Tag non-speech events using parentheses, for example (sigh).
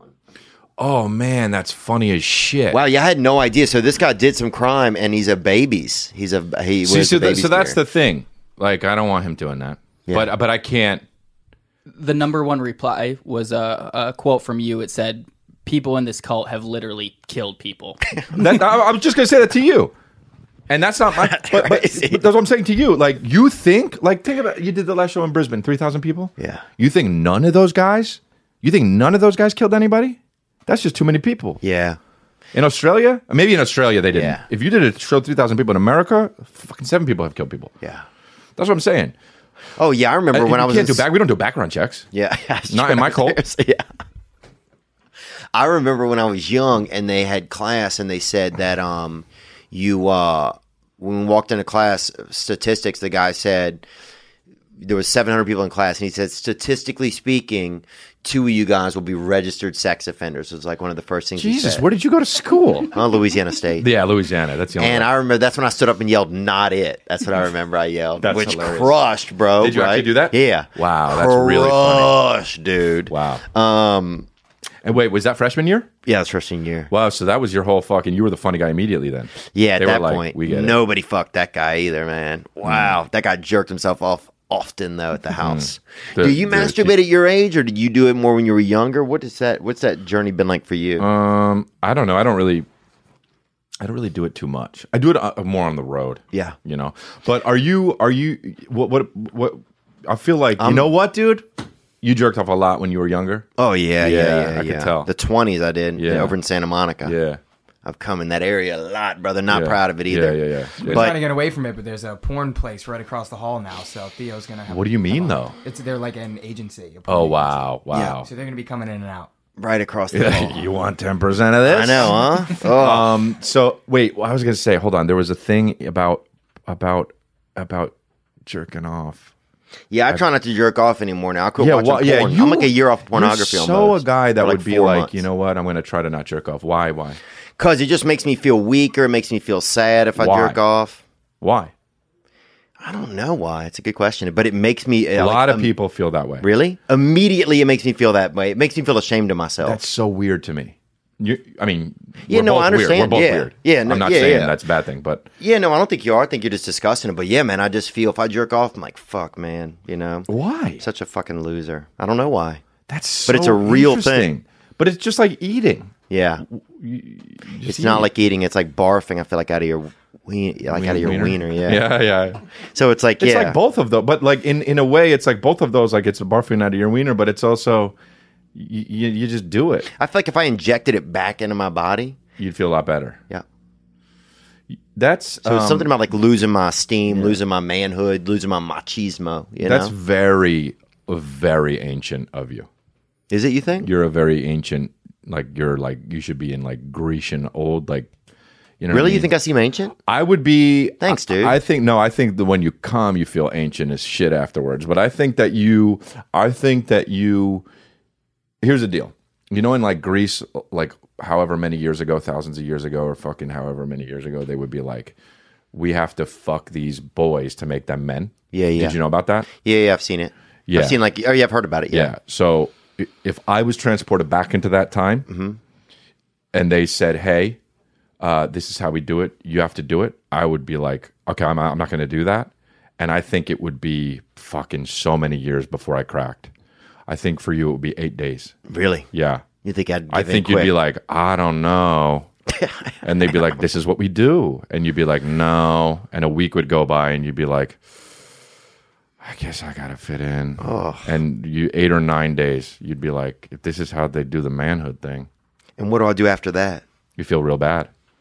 Oh man, that's funny as shit. Wow, yeah, I had no idea. So this guy did some crime, and he's a babies. He's a he was See, so, a th- baby so that's the stealer. thing. Like, I don't want him doing that. But but I can't. The number one reply was a, a quote from you. It said, "People in this cult have literally (laughs) killed people." That, I, I was just gonna say that to you. And that's not my. (laughs) But, but, Crazy. but that's what I'm saying to you. Like, you think, like, think about. You did the last show in Brisbane, three thousand people. Yeah. You think none of those guys? You think none of those guys killed anybody? That's just too many people. yeah. In Australia, maybe in Australia they didn't. Yeah. If you did a show three thousand people in America, fucking seven people have killed people. Yeah. That's what I'm saying. Oh yeah, I remember when we I was can't in do back. We don't do background checks. (laughs) Yeah, yeah, Not in my cult. (laughs) yeah. I remember when I was young and they had class and they said that um you uh when we walked into class statistics the guy said there was 700 people in class and he said statistically speaking two of you guys will be registered sex offenders. It was like one of the first things he Jesus, said. where did you go (laughs) to school? Uh, Louisiana State. yeah, Louisiana. That's the only. and one. I remember that's when I stood up and yelled, "Not it." That's what I remember. I yelled, That's which hilarious. crushed, bro. Did you right? actually do that? Yeah. Wow, that's really funny. Crushed, dude. wow. Um, and wait, was that freshman year? yeah, it's freshman year. Wow. So that was your whole fucking. You were the funny guy immediately then. yeah, at They were that like, point, we get it. Mm. nobody fucked that guy either, man. Wow, that guy jerked himself off often though at the house. Mm-hmm. The- do you the- masturbate at your age, or did you do it more when you were younger? What is that? What's that journey been like for you? Um, I don't know. I don't really. I don't really do it too much. I do it uh, more on the road. Yeah. You know. But are you? Are you? What? What? What? I feel like you know what, dude. You jerked off a lot when you were younger. oh yeah, yeah, yeah, yeah. I could yeah. tell. the twenties I did Yeah. over in Santa Monica. Yeah. I've come in that area a lot, brother. Not yeah. proud of it either. Yeah, yeah, yeah. yeah. But- trying to get away from it, but there's a porn place right across the hall now, so Theo's gonna. Have what do you mean though? It's they're like an agency. a porn Oh agency. wow, wow. So they're gonna be coming in and out. Right across the hall. (laughs) you want ten percent of this? I know, huh? Oh, Um. So wait, well, I was gonna say, hold on. There was a thing about about about jerking off. Yeah, I try not to jerk off anymore now. I quit watching well, porn. I'm like a year off of pornography. You're on so those a guy that for, would be four like, months. you know what? I'm going to try to not jerk off. Why? Why? Because it just makes me feel weaker. It makes me feel sad if I Why? jerk off. Why? I don't know why. It's a good question, but it makes me uh, A lot of um, people feel that way. really immediately. It makes me feel that way. It makes me feel ashamed of myself. That's so weird to me. You, I mean, Yeah, we're no, I both Weird. We're understand. both Yeah. weird. Yeah, no, I'm not yeah, saying yeah. that's a bad thing, but yeah, no, I don't think you are. I think you're just disgusting it. But yeah, man, I just feel if I jerk off, I'm like, fuck, man. You know, why? such a fucking loser. I don't know why. That's so But it's a real thing. interesting. But it's just like eating. Yeah, You it's see- not like eating. It's like barfing. I feel like out of your ween, like out of your wiener. Yeah. yeah, yeah. So it's like It's yeah, like both of those, but like in in a way, it's like both of those. Like it's barfing out of your wiener, but it's also you, you, you just do it. I feel like if I injected it back into my body, You'd feel a lot better. yeah. That's So it's um, something about like losing my esteem, losing my manhood, losing my machismo. You that's know, very very ancient of you. is it? You think? You're a very ancient. Like you're like you should be in like Grecian old like. You know what I really, you mean? think I seem ancient? I would be. Thanks, I- dude. I, think no. I think that when you come, you feel ancient as shit afterwards. But I think that you. I think that you. Here's the deal. You know, in like Greece, like however many years ago, thousands of years ago, or fucking however many years ago, they would be like, "We have to fuck these boys to make them men." Yeah, yeah. Did you know about that? Yeah, yeah, I've seen it. Yeah. I've seen like oh yeah, I've heard about it. Yeah. Yeah, So i- if I was transported back into that time and they said, hey, uh, this is how we do it, you have to do it, I would be like, okay, I'm, I'm not going to do that. And I think it would be fucking so many years before I cracked. I think for you, it would be eight days. really. Yeah. You think I'd? Give I think you'd be (laughs) like, I don't know. and they'd be like, this is what we do. And you'd be like, no. And a week would go by and you'd be like, I guess I got to fit in. Oh. And you eight or nine days, you'd be like, if this is how they do the manhood thing, and what do I do after that? you feel real bad.